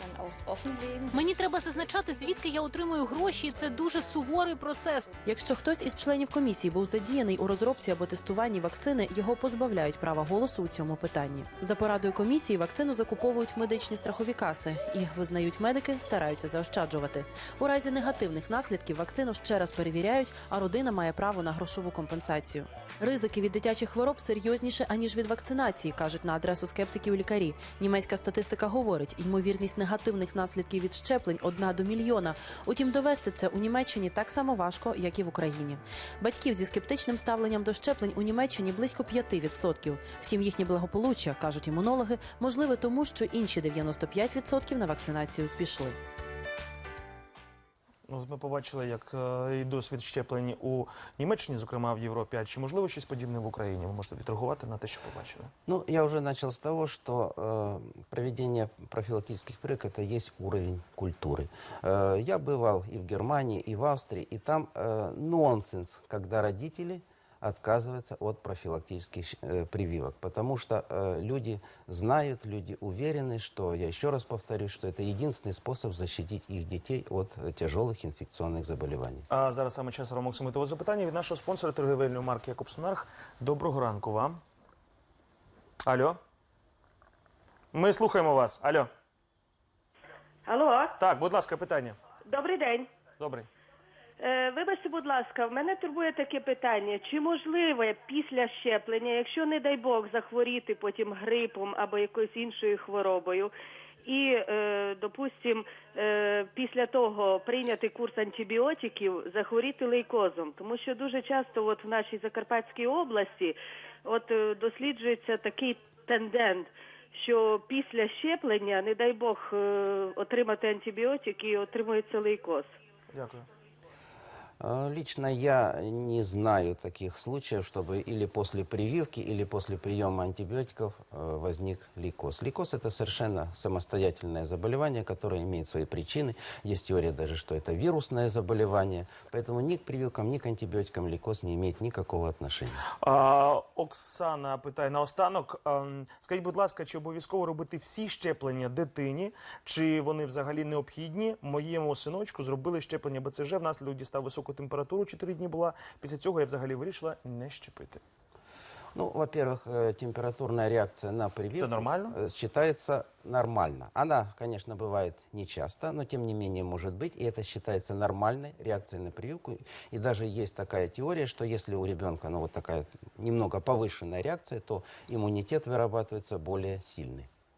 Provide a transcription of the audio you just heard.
Мені треба зазначати, звідки я отримую гроші. Це дуже суворий процес. Якщо хтось із членів комісії був задіяний у розробці або тестуванні вакцини, його позбавляють права голосу у цьому питанні. За порадою комісії вакцину закуповують медичні страхові каси і визнають медики, стараються заощаджувати. У разі негативних наслідків вакцину ще раз перевіряють, а родина має право на грошову компенсацію. Ризики від дитячих хвороб серйозніше аніж від вакцинації, кажуть на адресу скептиків лікарі. Німецька статистика говорить, ймовірність негативних наслідків від щеплень одна до мільйона. Утім, довести це у Німеччині так само важко, як і в Україні. Батьків зі скептичним ставленням до щеплень у Німеччині близько 5%. Втім, їхнє благополуччя, кажуть імунологи, можливе тому, що інші 95% на вакцинацію пішли. Ну, ми побачили, як е, і досвід щеплені у Німеччині, зокрема в Європі, а чи можливо щось подібне в Україні? Ви можете відреагувати на те, що побачили? Ну, я вже почав з того, що е, проведення профілактичних прыг – це є уровень культури. Е, я бував і в Германії, і в Австрії, і там е, нонсенс, коли батьки отказывается от профилактических э, прививок, потому что э, люди знают, люди уверены, что, я еще раз повторюсь, что это единственный способ защитить их детей от э, тяжелых инфекционных заболеваний. А зараз саме час Ромок Сумитова запитання від нашого спонсора торгівельної марки Якобсонарх. Доброго ранку вам. Алло. Ми слухаємо вас. Алло. Алло, Так, будь ласка, питання. добрий день. Добрий. Е, вибачте, будь ласка, в мене турбує таке питання: чи можливо після щеплення, якщо не дай Бог захворіти потім грипом або якоюсь іншою хворобою, і, е, допустим, е, після того прийняти курс антибіотиків, захворіти лейкозом, тому що дуже часто, от в нашій Закарпатській області, от досліджується такий тендент. Що після щеплення, не дай Бог, отримати антибіотик і отримується лейкоз. Дякую. Э, лично я не знаю таких случаев, чтобы или после прививки, или после приема антибиотиков э, возник лейкоз. Лейкоз – это совершенно самостоятельное заболевание, которое имеет свои причины. Есть теория даже, что это вирусное заболевание. Поэтому ни к прививкам, ни к антибиотикам лейкоз не имеет никакого отношения. А, Оксана питає наостанок. А, скажіть, будь ласка, чи обов'язково робити всі щеплення дитині? Чи вони взагалі необхідні? Моєму синочку зробили щеплення БЦЖ, внаслідок дістав високу таку температуру 4 дні була. Після цього я взагалі вирішила не щепити. Ну, во-первых, э, температурная реакция на прививку Это нормально? Э, считается нормально. Она, конечно, бывает нечасто, но тем не менее может быть, и это считается нормальной реакцией на прививку. И даже есть такая теория, что если у ребенка ну, вот такая немного повышенная реакция, то иммунитет вырабатывается более сильный.